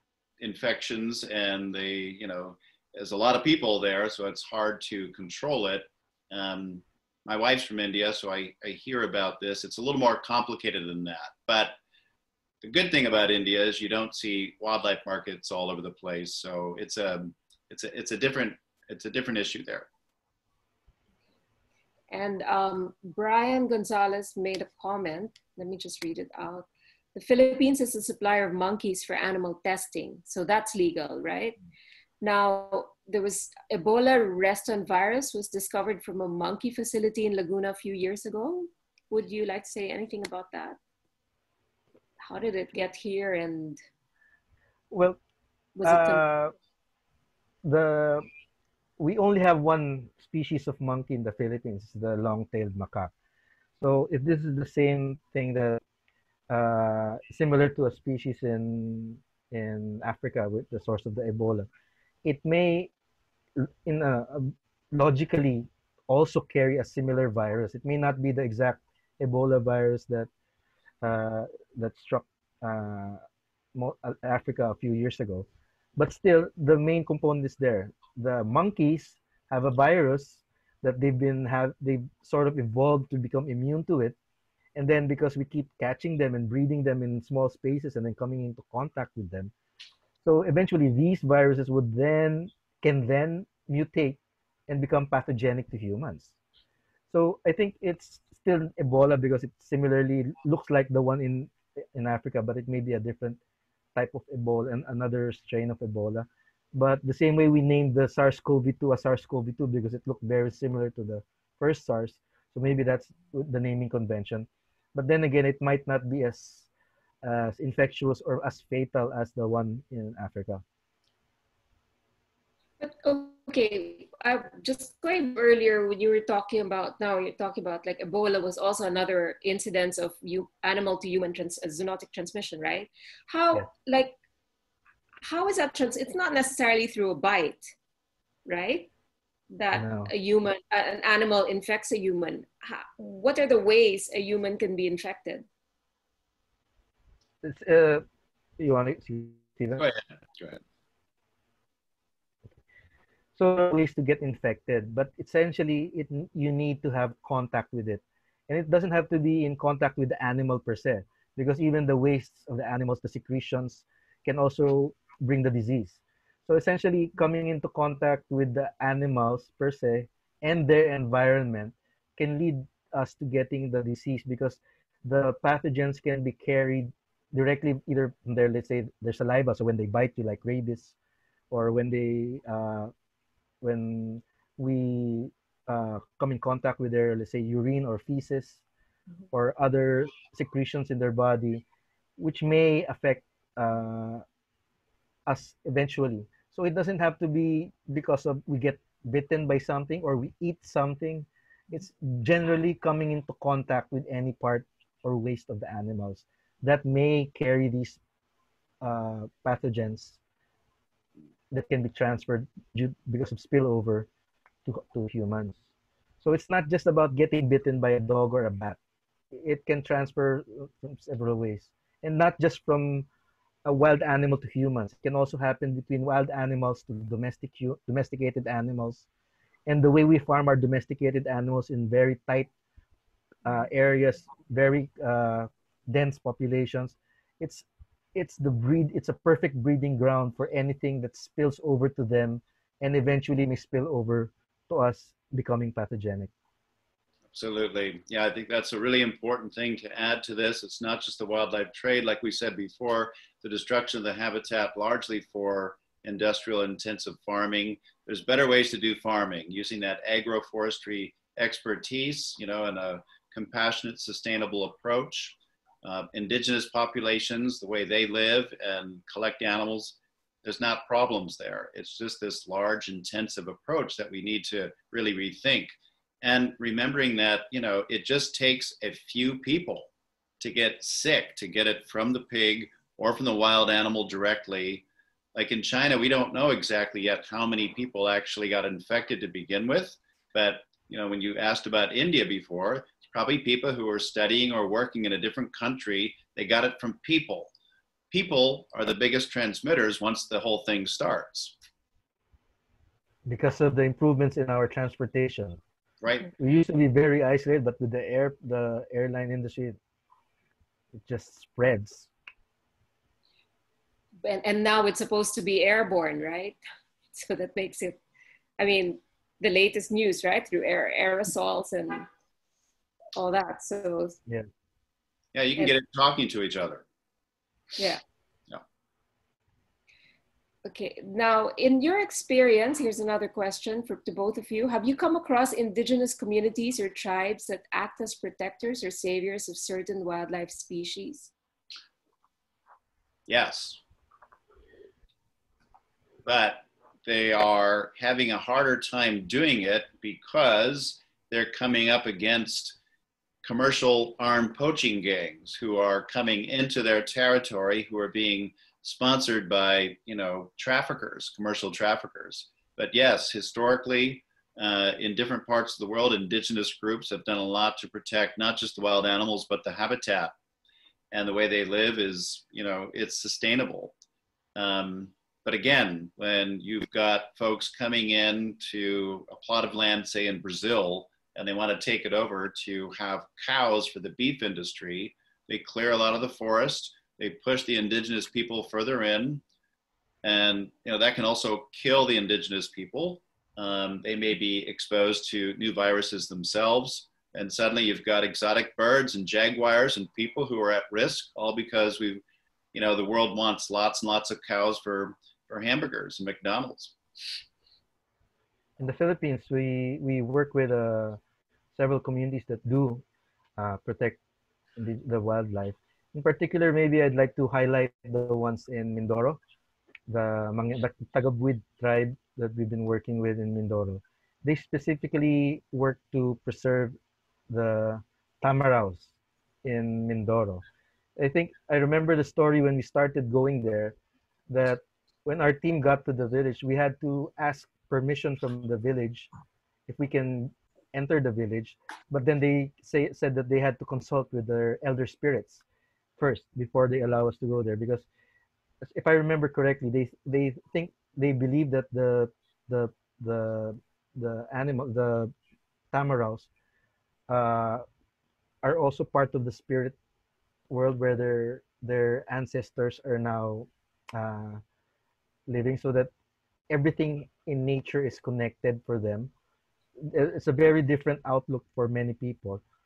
infections and they, you know, there's a lot of people there, so it's hard to control it. Um, my wife's from India, so I, I hear about this. It's a little more complicated than that. But the good thing about India is you don't see wildlife markets all over the place. So it's a it's a it's a different it's a different issue there. And um, Brian Gonzalez made a comment. Let me just read it out. The Philippines is a supplier of monkeys for animal testing, so that's legal, right? Now, there was Ebola reston virus was discovered from a monkey facility in Laguna a few years ago. Would you like to say anything about that? How did it get here and well was it uh, the we only have one species of monkey in the Philippines, the long-tailed macaque. So if this is the same thing that uh, similar to a species in in Africa with the source of the Ebola, it may in a, a, logically also carry a similar virus. It may not be the exact Ebola virus that uh, that struck uh, uh, Africa a few years ago, but still the main component is there. The monkeys have a virus that they've been have they've sort of evolved to become immune to it, and then because we keep catching them and breeding them in small spaces and then coming into contact with them, so eventually these viruses would then can then mutate and become pathogenic to humans. So I think it's still Ebola because it similarly looks like the one in in Africa, but it may be a different type of Ebola and another strain of Ebola. But the same way we named the SARS-CoV-2 a SARS-CoV-2 because it looked very similar to the first SARS. So maybe that's the naming convention. But then again, it might not be as as infectious or as fatal as the one in Africa. But okay, I just going earlier when you were talking about now you're talking about like Ebola was also another incidence of you animal to human trans, zoonotic transmission, right? How yeah. like how is that trans? It's not necessarily through a bite, right? That No. a human, uh, an animal infects a human. How, what are the ways a human can be infected? It's, uh, you want to see see that? Go ahead. Go ahead. so there are ways to get infected but essentially it you need to have contact with it and it doesn't have to be in contact with the animal per se because even the wastes of the animals the secretions can also bring the disease so essentially coming into contact with the animals per se and their environment can lead us to getting the disease because the pathogens can be carried directly either from their let's say their saliva so when they bite you like rabies or when they uh, when we uh, come in contact with their, let's say, urine or feces Mhm. or other secretions in their body, which may affect uh, us eventually. So it doesn't have to be because of we get bitten by something or we eat something. It's generally coming into contact with any part or waste of the animals that may carry these uh, pathogens that can be transferred due, because of spillover to, to humans. So it's not just about getting bitten by a dog or a bat. It can transfer from several ways, and not just from a wild animal to humans. It can also happen between wild animals to domestic domesticated animals, and the way we farm our domesticated animals in very tight uh, areas, very uh, dense populations. It's it's the breed it's a perfect breeding ground for anything that spills over to them and eventually may spill over to us becoming pathogenic Absolutely. Yeah, I think that's a really important thing to add to this. It's not just the wildlife trade, like we said before, the destruction of the habitat largely for industrial intensive farming. There's better ways to do farming using that agroforestry expertise, you know, and a compassionate, sustainable approach. Uh, indigenous populations, the way they live and collect animals, there's not problems there. It's just this large, intensive approach that we need to really rethink and remembering that you know it just takes a few people to get sick to get it from the pig or from the wild animal directly. Like in china we don't know exactly yet how many people actually got infected to begin with. But you know when you asked about india before probably people who are studying or working in a different country. They got it from people. People are the biggest transmitters once the whole thing starts. Because of the improvements in our transportation. Right We used to be very isolated, but with the air the airline industry, it just spreads. And, and now it's supposed to be airborne, right? So that makes it, I mean, the latest news, right? Through air, aerosols and all that. So yeah yeah, you can get it talking to each other Yeah. Yeah. Okay. Now, in your experience, here's another question for to both of you. Have you come across indigenous communities or tribes that act as protectors or saviors of certain wildlife species? Yes. But they are having a harder time doing it because they're coming up against commercial armed poaching gangs who are coming into their territory who are being sponsored by you know traffickers commercial traffickers. But yes historically uh, in different parts of the world indigenous groups have done a lot to protect not just the wild animals but the habitat. And the way they live is you know it's sustainable. Um, but again when you've got folks coming in to a plot of land say in brazil and they want to take it over to have cows for the beef industry they clear a lot of the forest they push the indigenous people further in. And you know that can also kill the indigenous people. Um, they may be exposed to new viruses themselves. And suddenly you've got exotic birds and jaguars and people who are at risk all because we you know the world wants lots and lots of cows for for hamburgers and mcdonald's. In the Philippines, we we work with uh, several communities that do uh, protect the, the wildlife. In particular, maybe I'd like to highlight the ones in Mindoro, the the Tagabuid tribe that we've been working with in Mindoro. They specifically work to preserve the tamaraws in Mindoro. I think I remember the story when we started going there that when our team got to the village, we had to ask permission from the village if we can enter the village. But then they say said that they had to consult with their elder spirits first before they allow us to go there because if I remember correctly, they they think they believe that the the the the animal the tamaraws uh, are also part of the spirit world where their their ancestors are now uh, living so that everything in nature is connected for them. It's a very different outlook for many people